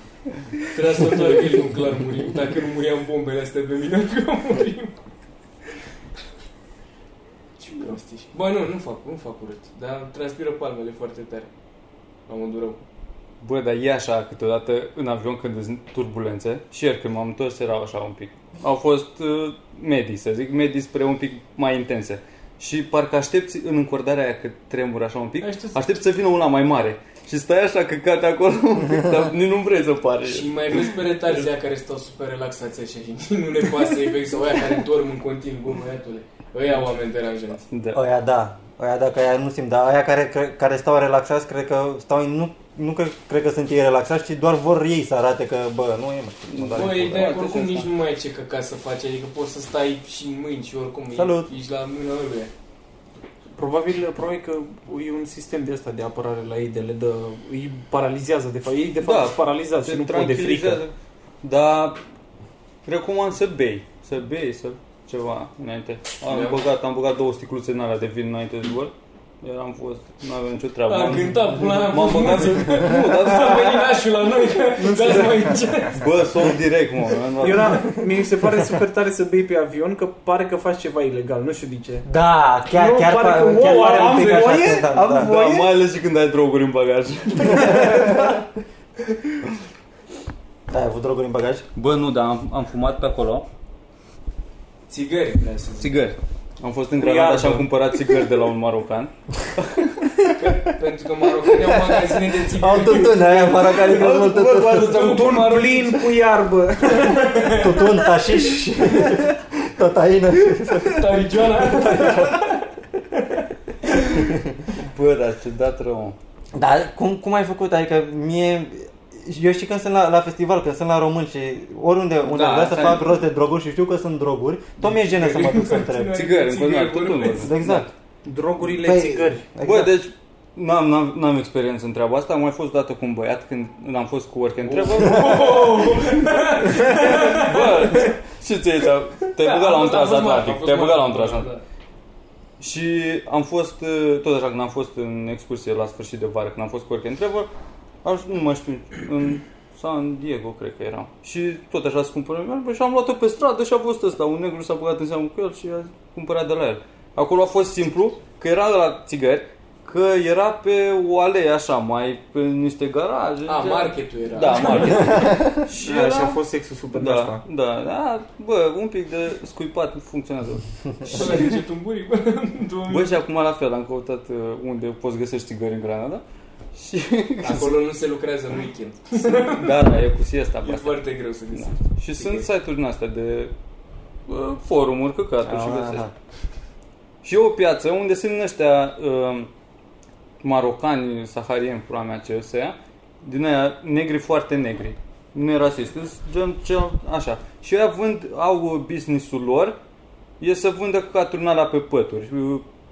Trebuia să doar că nuclear murim. Dacă nu muriam bombele astea pe mine, că murim. Ce prost ești. Bă, nu, nu fac, nu fac urât. Dar transpiră palmele foarte tare. La modul rău. Bă, dar e așa câteodată în avion când sunt turbulențe și ieri când m-am întors erau așa un pic. Au fost uh, medii, să zic, medii spre un pic mai intense. Și parcă aștepți în încordarea aia că tremură așa un pic, Aștept- aștepți să vină una mai mare. Și stai așa căcat acolo un pic, dar nici nu vrei să pare. Și mai vezi pe retarzi care stau super relaxați așa și nu le pasă efect sau aia care dorm în continuu, bă, băiatule. Ăia oameni deranjați. Da. Aia da, aia da, că aia nu simt, dar aia care, cre- care stau relaxați, cred că stau, nu, nu că, cred că sunt ei relaxați, ci doar vor ei să arate că, bă, nu Da, e, mă, știu, mă, Bă, doare e pula. de acord, oricum nici nu mai e ce căcat să faci, adică poți să stai și în mâini și oricum e- Salut. ești la mâna lui. Probabil, uh, probabil că e un sistem de asta de apărare la ei, de le dă, îi paralizează, de fapt, ei de fapt Da, sunt paralizați și nu pot de frică. Dar recomand să bei, să bei, să ceva înainte. Am Da. băgat, am băgat două sticluțe în alea de vin înainte de zbor. Iar am fost, nu aveam nicio treabă. Am Am- cântat, până la M-am băgat să... Nu, dar Să veni nașul la noi, că să mai încet. Bă, somn direct, mă. Eu n-am, mi se pare super tare să bei pe avion, că pare că faci ceva ilegal, nu știu de ce. Da, chiar, Nu, chiar, pare pare, că, chiar wow, pare un am pic așa voie? tentant, Am da. voie? Da, mai ales și când ai droguri în bagaj. Da, ai avut droguri în bagaj? Bă, nu, dar am, am fumat pe acolo Țigări, vreau să zic. țigări. Am fost în Granada și am cumpărat țigări de la un marocan. Pentru că marocanii au magazine de Au țigări. tutun, aia, marocanii că mult tutun, Tutun plin cu iarbă. tutun, tașiș, totaină. Tarigioana. Bă, dar ce dat rău, mă. Dar cum, cum ai făcut? Adică mie... Eu știu când sunt la, la festival, când sunt la români și oriunde unde Da, da, vreau să asta fac e. rost de droguri și știu că sunt droguri, tot mi-e jenă să mă duc să întreb. Țigări, în continuare, Țigări, tutun. vorbesc. vorbim. Exact. Drogurile Păi, țigări. Exact. Bă, deci N-am, n-am, n-am experiență în treaba asta, am mai fost dată cu un băiat când am fost cu Work and Travel. Oh. Bă, și ție ți-a- te-ai Da, băgat a la un fost- a fost marfă, a transatlantic, fost te-ai băgat la un marfă, transatlantic. Și am fost, uh, tot așa, când am fost în excursie la sfârșit de vară, când am fost cu Work and Travel, am, nu mai știu, în San Diego, cred că eram. Și tot așa să cumpărăm iarbă și am luat-o pe stradă și a fost ăsta. Un negru s-a băgat în seamă cu el și a cumpărat de la el. Acolo a fost simplu, că era la țigări, că era pe o alee așa, mai pe niște garaje. da. A, gen- marketul era. Da, market. și Da, era... și a fost sexul super da. da, da, da, bă, un pic de scuipat funcționează. Bă, la degetul în burii, bă. Două Bă, mii. și acum la fel, am căutat uh, unde poți găsești țigări în Granada și Acolo nu se lucrează în weekend. da, da, e cu siesta pe E asta. foarte greu să găsești. Și sunt site-uri din astea de uh, forumuri, căcaturi și Ah, găsești. da. Și e o piață unde sunt din ăștia uh, marocani, saharieni, pula mea, ce ăstea, din aia negri foarte negri. Nu e rasist, sunt gen cel, așa. Și ei vând, au uh, business-ul lor, e să vândă caturi alea pe pături, uh,